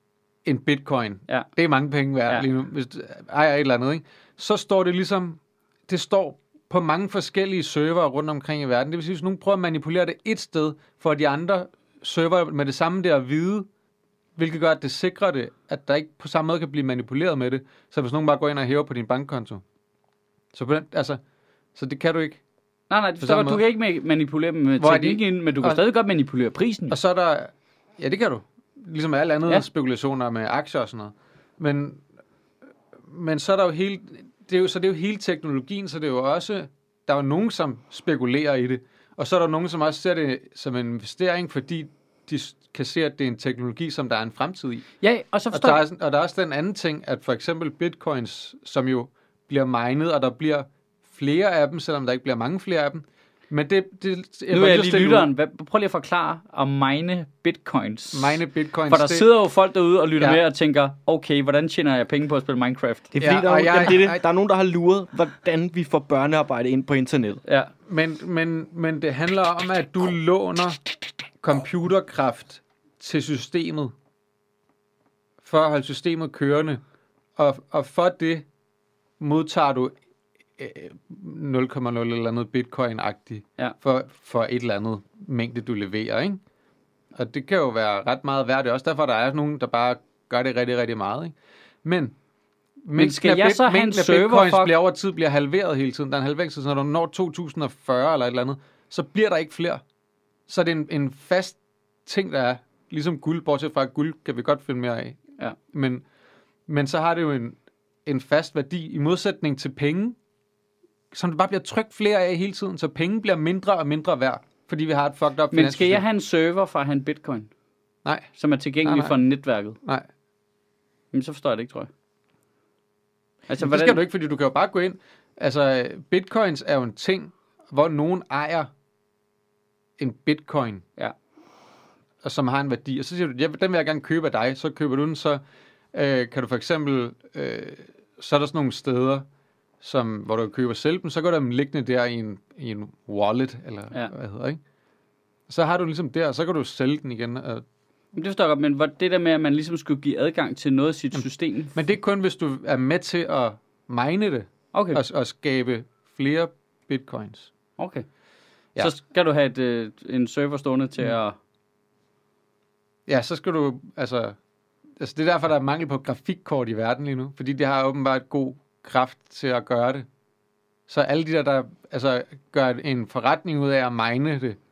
en bitcoin. Ja. Det er mange penge værd Ja. ja. lige nu, hvis du ejer et eller andet, ikke? Så står det ligesom, det står på mange forskellige servere rundt omkring i verden. Det vil sige, hvis nogen prøver at manipulere det et sted, for de andre server med det samme der at vide, hvilket gør, at det sikrer det, at der ikke på samme måde kan blive manipuleret med det, så hvis nogen bare går ind og hæver på din bankkonto. Så, på den, altså, så det kan du ikke. Nej, nej, det forstår samme jeg godt. du kan ikke ma- manipulere med Hvor er de? teknikken, men du kan Og- stadig godt manipulere prisen. Og så er der... Ja, det kan du. Ligesom alle andre Ja. ja. spekulationer med aktier og sådan noget. Men, men så er der jo hele... Det er jo, så det er jo hele teknologien, så det er jo også... Der er jo nogen, som spekulerer i det. Og så er der nogen, som også ser det som en investering, fordi de s- kan se, at det er en teknologi, som der er en fremtid i. Ja, og så Og forstår der, jeg. er, sådan- og der er også den anden ting, at for eksempel bitcoins, som jo bliver minet, og der bliver flere af dem, selvom der ikke bliver mange flere af dem. Men det, det Nu er jeg lige stille ud. lytteren. Hvad, prøv lige at forklare om mine bitcoins. Mine bitcoins. For der det- sidder jo folk derude og lytter ja. Ja. med og tænker, okay, hvordan tjener jeg penge på at spille Minecraft? Det er fordi, Ja, ja, der, er, og nogen- jeg- jamen, det er jeg- det. der er nogen, der har luret, hvordan vi får børnearbejde ind på internettet. Ja. Men, men, men det handler om, at du låner computerkraft til systemet, for at holde systemet kørende. Og, og for det modtager du øh, 0,0 eller andet bitcoin-agtigt Ja. for, for et eller andet mængde, du leverer. Ikke? Og det kan jo være ret meget værd. Det er også derfor, der er nogen, der bare gør det rigtig, rigtig meget. Ikke? Men, men skal jeg så have en server bitcoins for- bliver over tid bliver halveret hele tiden. Der er en halveringstid, så når du når 2040 eller et eller andet, så bliver der ikke flere. Så er det en, en fast ting, der er. Ligesom guld, bortset fra at guld kan vi godt finde mere af. Ja. Men, men så har det jo en, en fast værdi i modsætning til penge, som der bare bliver trykt flere af hele tiden, så penge bliver mindre og mindre værd, fordi vi har et fucked up Men skal jeg finanssystem. have en server for at have en bitcoin, Nej, som er tilgængelig Nej, nej. for netværket? nej. Jamen, så forstår jeg det ikke, tror jeg. Altså, Så hvordan... Det skal du ikke, fordi du kan jo bare gå ind. Altså, bitcoins er jo en ting, hvor nogen ejer en bitcoin, Ja. og som har en værdi. Og så siger du, ja, den vil jeg gerne købe af dig. Så køber du den, så øh, kan du for eksempel, øh, så er der sådan nogle steder, som, hvor du køber selv dem, så går der dem liggende der i en, i en wallet, eller Ja. ja. hvad hedder, ikke? Så har du den ligesom der, og så kan du sælge den igen. Og, Jamen, det forstår jeg godt, men hvor, det der med, at man ligesom skulle give adgang til noget af sit system. men det er kun, hvis du er med til at mine det, Okay, og, og skabe flere bitcoins. okay. Ja. Mm. Så skal du have et, øh, en server stående til at... Ja, så skal du, altså... Altså, det er derfor, der er mangel på grafikkort i verden lige nu. Fordi det har åbenbart god kraft til at gøre det. Så alle de der, der altså, gør en forretning ud af at mine det,